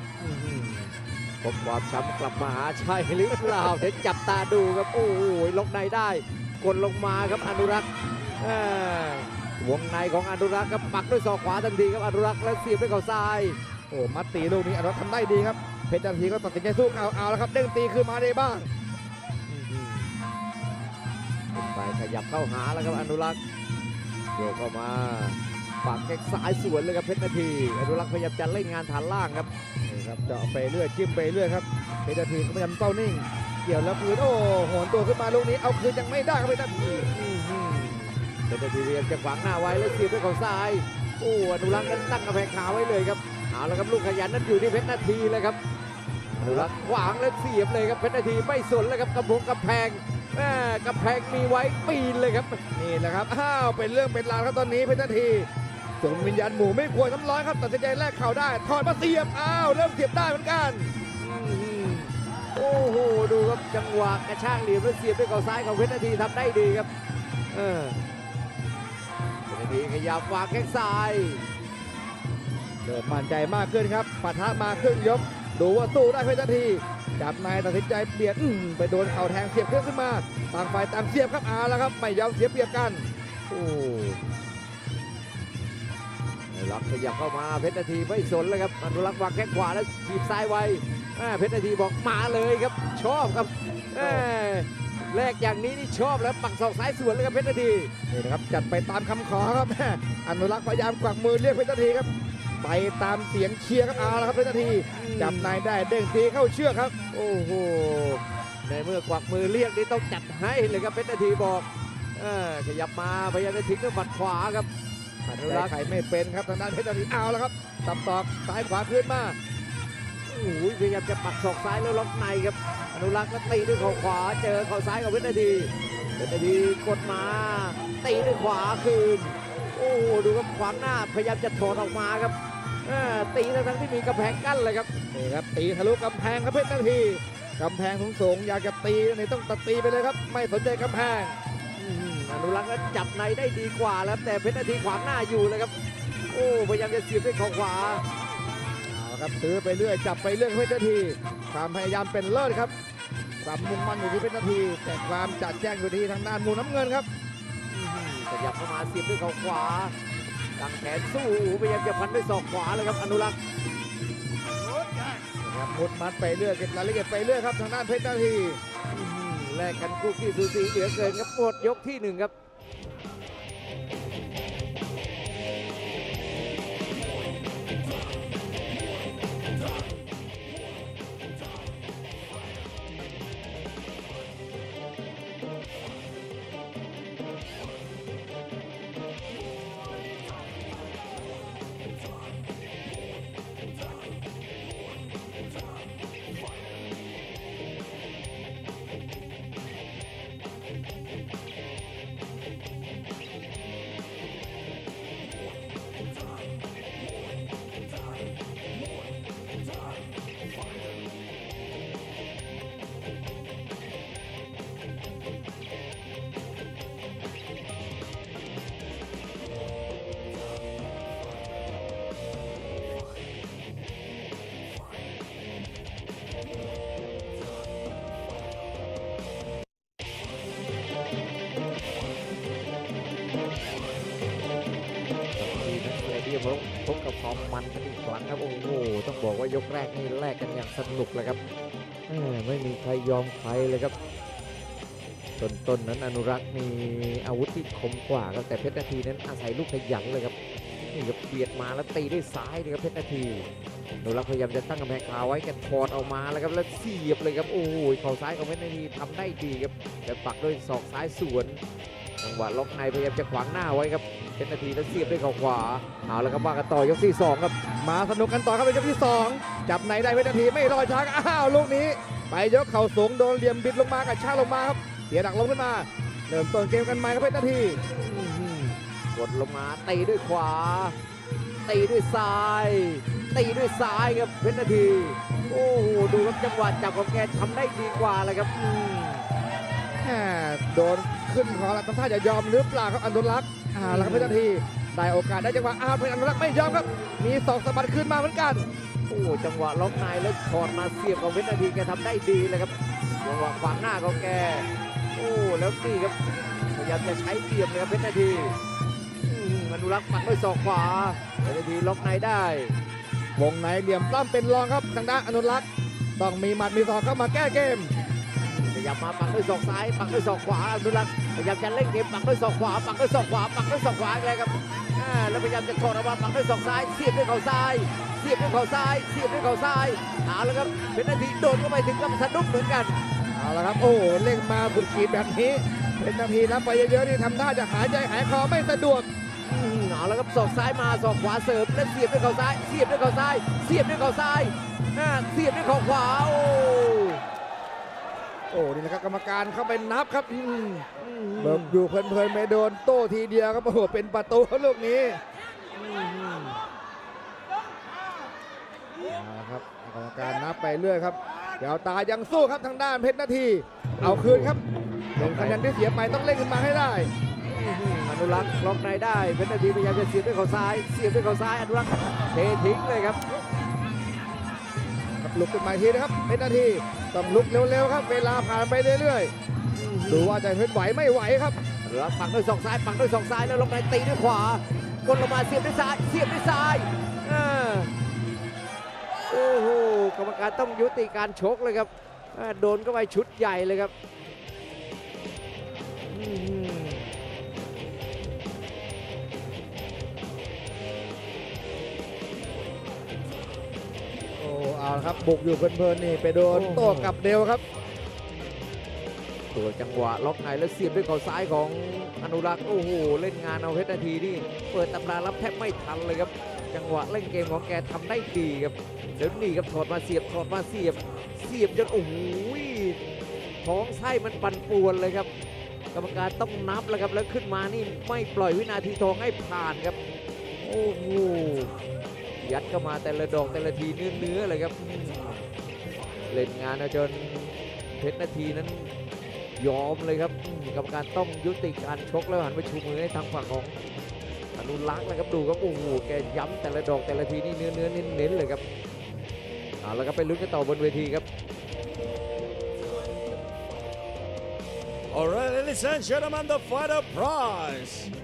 อื้อหือพบความช้ำกลับมาหาชัยหรือเปล่าเดี๋ยวจับตาดูครับโอ้โหลงในได้กดลงมาครับอนุรักษ์เอ้ย วงในของอนุรักษ์ครับปักด้วยศอกขวาทันทีครับอนุรักษ์แล้วเสียบด้วยเข่าซ้ายโอ้มัดตีลูกนี้อนุรักษ์ทำได้ดีครับเพชรนาทีก็ตัดสินใจสู้เอาเอาแล้วครับเด้งตีคืนมาได้บ้างไปขยับเข้าหาแล้วครับอนุรักษ์โยกเข้ามาปักแข้งซ้ายสวนเลยครับเพชรนาทีอนุรักษ์พยายามจะเล่นงานฐานล่างครับนี่ครับเจาะไปเรื่อยจิ้มไปเรื่อยครับเพชรนาทีก็พยายามเป้านิ่ง เกี่ยวแล้วคืนโอ้โหนตัวขึ้นมาลูกนี้เอาคืนยังไม่ได้ครับเพชรนาที เพชรนาทีพยายามจะขวางหน้าไว้แล้วเสียบด้วยเข่าซ้ายโอ้อนุรักษ์นั้นตั้งกระแพงขาไว้เลยครับเอาละครับลูกขยันนั้นอยู่ที่เพชรนาทีเลยครับอนุรักษ์ขวางแล้วเสียบเลยครับเพชรนาทีไม่สนเลยครับกระพงกระแพงแม่กระแพงมีไว้ปีนเลยครับนี่แหละครับอ้าวเป็นเรื่องเป็นราวครับตอนนี้เพชรนาทีส่วนวิญญาณหมูไม่กลัวน้ำร้อนครับตัดสินใจแลกเข่าได้ถอดมาเสียบอ้าวเริ่มเสียบได้เหมือนกันอื้อหือโอ้โหดูครับจังหวะกระชากเหลี่ยมแล้วเสียบด้วยเข่าซ้ายของเพชรนาทีทำได้ดีครับ เออเพชรนา ทีขยับวางแข้งซ้ายเริ่มมั่นใจมากขึ้นครับปะทะมาครึ่งยก ดูว่าสู้ได้เพชรนาทีจับนายตัดสินใจเบียดอื้อไปโดนเข่าแทงเสียบเครื่องขึ้นมาต่างฝ่ายต่างเสียบครับเอาแล้วครับไม่ยอมเสียเปรียบกันโอ้อนุรักษ์ขยับเข้ามาเพชรนาทีไม่สนเลยครับอนุรักษ์วางแข้งขวาแล้วถีบซ้ายไว้แม่เพชรนาทีบอกมาเลยครับ ชอบครับ แม่แรกอย่างนี้นี่ชอบแล้วปักศอกซ้ายสวนเลยครับเพชรนาทีนี่นะครับจัดไปตามคำขอครับแม่อนุรักษ์พยายามกวักมือเรียกเพชรนาทีครับ ไปตามเสียงเชียร์ครับเอาแล้วครับเพชรนาทีจับนายได้เด้งตีเข้าเชือกครับ โอ้โหในเมื่อกวักมือเรียกนี่ต้องจัดให้เลยครับเพชรนาทีบอกเออขยับมาพยายามจะทิ้งด้วยหมัดขวาครับอนุรักษ์ใครไม่เป็นครับทางด้านเพชรนาทีเอาแล้วครับสับตอกซ้ายขวาขึ้นมาโอ้โหพยายามจะปักศอกซ้ายแล้วล็อกในครับอ นุรักษ์ก็ตีด้วยเข่าขวา เจอเข่าซ้ายของเพชรนาทีเพชรนาทีกดมาตีด้วยขวาคืน โอ้โหดูครับขวางหน้าพยายามจะถอดออกมาครับเออตีทั้งทั้งๆที่มีกระแพงกั้นเลยครับนี่ครับตีทะลุกำแพงครับเพชรนาทีกำแพงสูงๆอยากจะตีนี่ต้องตัดตีไปเลยครับ ไม่สนใจกำแพงอื้อหืออนุรักษ์ก็จับในได้ดีกว่าแล้วแต่เพชรนาทีขวางหน้าอยู่เลยครับ โอ้พยายามจะเสียบด้วยเข่าขวาเอาครับซื้อไปเรื่อยจับไปเรื่อยเพชรนาทีความพยายามเป็นเลิศครับ ความมุ่งมั่นอยู่ที่เพชรนาที แต่ความจัดแจ้งอยู่ที่ทางด้านหมูน้ำเงินครับอื้อหือขยับเข้ามาเสียบด้วยเข่าขวาตั้งแขนสู้พยายามจะพันด้วยศอกขวาเลยครับอนุรักษ์นะครับมุดมัดไปเรื่อยเก็บรายละเอียดไปเรื่อยครับทางด้านเพชรนาทีอื้อหือแลกกันคู่ขี้สูสีเหลือเกินครับหมดยกที่หนึ่งครับ พบพบกับความมันกันอีกครั้งครับโอ้โหต้องบอกว่ายกแรกนี่แลกกันอย่างสนุกเลยครับเออไม่มีใครยอมใครเลยครับต้นๆนั้นอนุรักษ์มีอาวุธที่คมกว่าครับแต่เพชรนาทีนั้นอาศัยลูกขยันเลยครับนี่ครับเบียดมาแล้วตีด้วยซ้ายเลยครับเพชรนาทีอนุรักษ์พยายามจะตั้งกำแพงคาไว้แกถอดออกมาแล้วครับแล้วเสียบเลยครับโอ้โหเข่าซ้ายของเพชรนาทีทำได้ดีครับแต่ปักด้วยศอกซ้ายสวน จังหวะล็อกในพยายามจะขวางหน้าไว้ครับเป็นนาทีแล้วเสียบด้วยเขาขวาเอาแล้วครับว่ากันต่อยกที่2ครับมาสนุกกันต่อครับในยกที่สองจับในได้เพชรนาทีไม่รอช้าอ้าวลูกนี้ ไปยกเข่าสูงโดนเหลี่ยมบิดลงมากับชาลงมาครับเสียดักลงขึ้นมาเริ่มต้นเกมกันใหม่ครับเพชรนาทีกดลงมาตีด้วยขวาตีด้วยซ้ายตีด้วยซ้ายครับเพชรนาที โอ้โหดูครับจังหวะจับของแกทำได้ดีกว่าเลยครับ โดนขึ้นคอแล้วทำท่าจะยอมหรือเปล่าครับอนุรักษ์อ่าแล้วครับเพชรนาทีได้โอกาสได้จังหวะอ้าวเพชรอนุรักษ์ไม่ยอมครับ มีศอกสะบัดขึ้นมาเหมือนกันโอ้โหจังหวะล็อกในแล้วถอดมาเสียบของเพชรนาทีแกทำได้ดีเลยครับจังหวะขวางหน้าของแกโอ้แล้วนี่ครับพยายามจะใช้เหลี่ยมเลยครับเพชรนาทีอืมอนุรักษ์ปักด้วยศอกขวาเพชรนาทีล็อกในได้วงในเหลี่ยมปล้ำเป็นรองครับทางด้านอนุรักษ์ต้องมีหมัดมีศอกเข้ามาแก้เกมพ ยายามมาปักด้วยศอกซ้ายปักด้วยศอกขวาอนุรักษ์พยายามจะเล่นเกมปักด้วยศอกขวาปักด้วยศอกขวาปักด้วยศอกขวาอีกแล้วครับอ่าแล้วพยายามจะถอดออกมาปักด้วยศอกซ้ายเสียบด้วยเข่าซ้าย เสียบด้วยเข่าซ้ายเสียบด้วยเข่าซ้ายเอาละครับเป็นนาทีโดนเข้าไปถึงกับสะดุ้งเหมือนกันเอาละครับโอ้โหเล่งมาบุดขีดแบบนี้เป็นนาทีรับไปเยอะๆนี่ทำท่าจะหายใจหายคอไม่สะดวกอืมเอาละครับศอกซ้ายมาศอกขวาเสริมแล้วเสียบด้วยเข่าซ้าย เสียบด้วยเข่าซ้าย เสียบด้วยเข่าซ้ายอ่าเสียบด้วยเข่าขวา โอ้โอ้นี่นะครับกรรมการเข้าไปนับครับอืมอืเบิกมอยู่เพลินๆไม่โดนโต้ทีเดียวครับโอ้โหเป็นประตูลูกนี้อืมเอาละครับกรรมการนับไปเรื่อยครับเดี๋ยวตายังสู้ครับทางด้านเพชรนาที เอาคืนครับหนึ่งคะแนนที่เสียไปต้องเล่นขึ้นมาให้ได้อนุรักษ์ล็อกในได้เป็นนาทีพยายามจะเสียบด้วยเข่าซ้าย เสียบด้วยเข่าซ้ายอนุรักษ์เททิ้งเลยครับครับลุกขึ้นมาอีกทีนะครับเพชรนาที ต้องลุกเร็วๆครับ เวลาผ่านไปเรื่อยๆ ดูว่าจะเพชรไหวไม่ไหวครับอนุรักษ์ปักด้วยศอกซ้ายปักด้วยศอกซ้ายแล้วล็อกในตีด้วยขวากดลงมาเสียบด้วยซ้ายเสียบด้วยซ้ายอ่าโอ้โหกรรมการต้องยุติการชกเลยครับอ่าโดนเข้าไปชุดใหญ่เลยครับ เอาละครับบุกอยู่เพลินๆนี่ไปโดนโต้กลับเร็วครับตัวจังหวะล็อกในแล้วเสียบด้วยเขาซ้ายของอนุรักษ์โอ้โหเล่นงานเอาเพชรนาทีนี่เปิดตำรารับแทบไม่ทันเลยครับ จังหวะเล่นเกมของแกทำได้ดีครับแล้วนี่ครับถอดมาเสียบถอดมาเสียบ เสียบจนโอ้โหท้องไส้มันปั่นป่วนเลยครับ กรรมการต้องนับแล้วครับแล้วขึ้นมานี่ไม่ปล่อยวินาทีทองให้ผ่านครับ โอ้โห ยัดเข้ามาแต่ละดอกแต่ละทีเนื้อเนื้อๆเลยครับเล่นงานเอาจนเพชรนาทีนั้นยอมเลยครับกรรมการต้องยุติการชกแล้วหันไปชูมือให้ทางฝั่งของอนุรักษ์เลยครับดูครับโอ้โหแกย้ำแต่ละดอกแต่ละทีนี่เนื้อเนื้อเน้นเน้นเลยครับเอาแล้วก็ไปลุ้นกันต่อบนเวทีครับ Alright, ladies and gentlemen, the fighter prize.